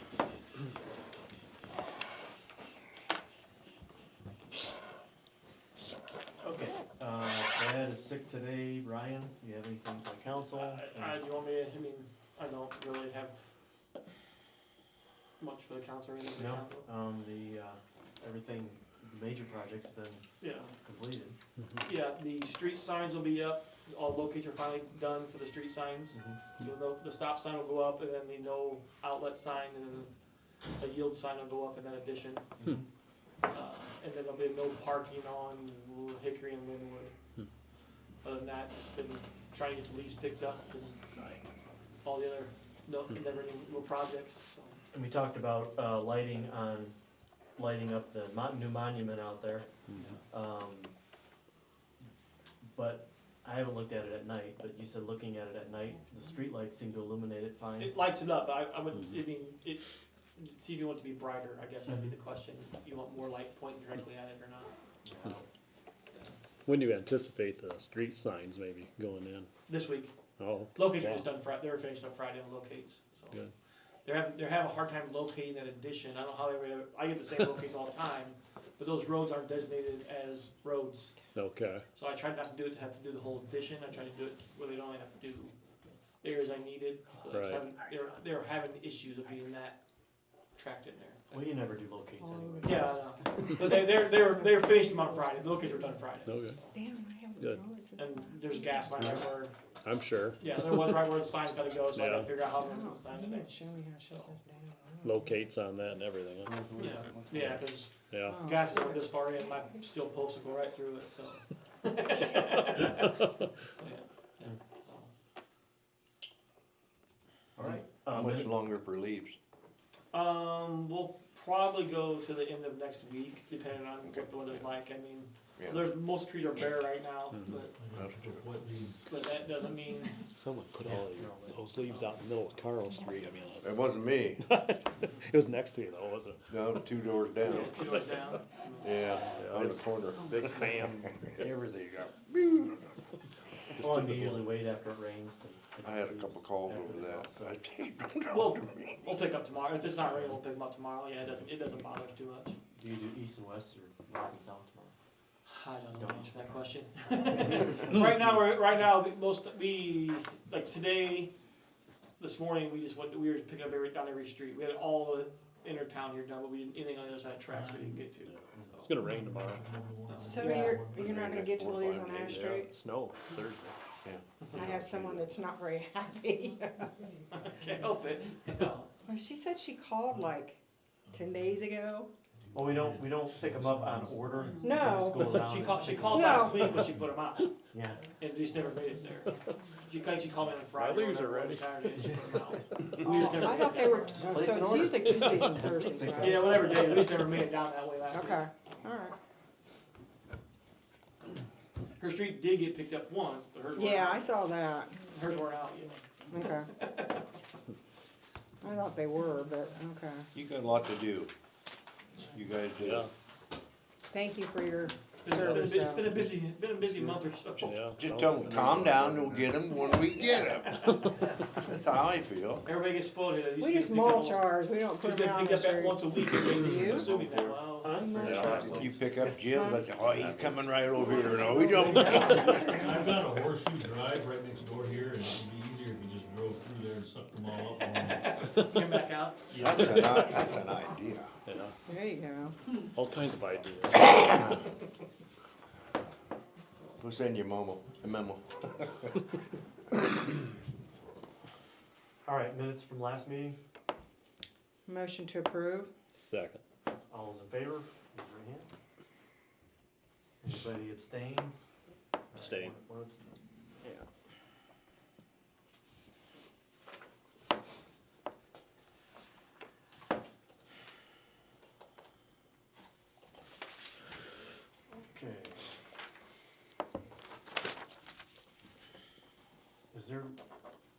Okay, uh, Brad is sick today. Ryan, do you have anything for council? I, I, uh, you want me to, I mean, I don't really have much for the council or anything for the No. council. Um, the, uh, everything, major project's been Yeah, completed. yeah, the street signs will be up, all locates are finally done for the street signs. So the, the stop sign will go up and then the no outlet sign and then the yield sign will go up in that addition. Mhm. Uh, and then there'll be no parking on Hickory and Linwood. Other than that, just been trying to get the lease picked up and all the other, no, never any little projects, so. And we talked about, uh, lighting on, lighting up the mon- new monument out there. Mm-hmm. Um, but I haven't looked at it at night, but you said looking at it at night, the streetlights seem to illuminate it fine. It lights it up, I, I would, Mm-hmm. I mean, it, see if you want it to be brighter, I guess that'd be the Mm-hmm. question, you want more light pointing directly at it or not? When do you anticipate the street signs maybe going in? This week, Oh, locates were Yeah. just done Fri- they were finished on Friday on locates, so. Good. They're having, they're having a hard time locating that addition, I don't know how they were, able- I get the same locates all the time, but those roads aren't designated as roads. okay. So I tried not to do it, to have to do the whole addition, I tried to do it where they'd only have to do areas I needed, so they Right. they're, they're having issues of getting that tracked in there. Well, you never do locates Um, anyway. Yeah, I know. but they, they're, they're, they're finished them on Friday, the lookers are done Friday. Okay. Damn, I haven't Good. noticed. And there's gas line right where, I'm sure. yeah, there was right where the sign's gotta go, so I gotta Yeah. figure out how Oh, I'm gonna sign you it didn't next. show me how to shut this down. Locates on that and everything. huh? Yeah, yeah, cause Yeah. Oh. gas is only this far in, my steel posts will go right through it, so. So, yeah, yeah, so. Alright. How Um, much longer for leaves? Um, we'll probably go to the end of next week, depending on Okay. what the weather's like. I mean, Yeah. there's, most trees are bare right now, but, what leaves? but that doesn't mean, Someone put all the- those leaves out in the middle of Carl Street. I mean, It wasn't me, it was next to you though, wasn't down two doors yeah, down. it goes down. Yeah, Yeah, on the it's- corner. it? Big fan. Everything up. Just Well, to and you the usually blue. wait after it rains to. I had a couple calls After over the that. calls, so- I think, don't Well- talk to me. We'll pick up tomorrow. If it's not raining, we'll pick them up tomorrow. Yeah, it doesn't, it doesn't bother us too much. Do you do east and west or north and south tomorrow? I don't know Don't. to answer that question. Right now, we're, right now, the most, we, like today, this morning, we just went, we were picking up every, down every street. We had all the inner town here done, but we didn't, anything on the other side of tracks we didn't get to. It's gonna rain tomorrow. So Yeah. you're, you're not gonna get to Four or Lee's five on Ash days, yeah. Street? Snow Thursday. I have someone that's not very happy. Can't help it. No. Well, she said she called like ten days ago. Well, we don't, we don't pick them up on order. It just No, goes out She and- called, she called No. last week when she put them out, Yeah. and just never made it there. She, she called me on Friday. leaves are whatever, ready. Saturday, and she put 'em out. We just Oh, never I made thought it they that were, way. so Place an it's order. usually Tuesdays and Thursdays, right? Yeah, whatever day, we just never made it down that way last week. Okay, alright. Her street did get picked up once, but hers weren't, Yeah, I out. saw that, hers weren't out yet. okay. I thought they were, but, okay. You got a lot to do. You guys do. Yeah, Thank you for your It's been a- service. It's been though. a busy, it's been a busy month or so. yeah. Just sounds tell like them, it. calm down, we'll get them when we get them. That's how I feel. Everybody gets spoiled here. They used We to just pick up mulch almost- ours, we don't They put them out on pick the up at street. once a week, and they You? just assuming that, well, I'm not Yeah. sure. If you pick up Jim, I say, oh, he's coming right over here. No, he don't. I've got a horseshoe drive right next door here, and it'd be easier if you just drove through there and sucked them all up. on- come back out. That's an, i- that's an idea. Yeah, There you go. all kinds of ideas. We'll send you a memo, a memo. All right, minutes from last meeting. Motion to approve? Second. All those in favor, raise your hand. Anybody abstain? All right, Abstain. one- one abstain. Yeah. Okay. Is there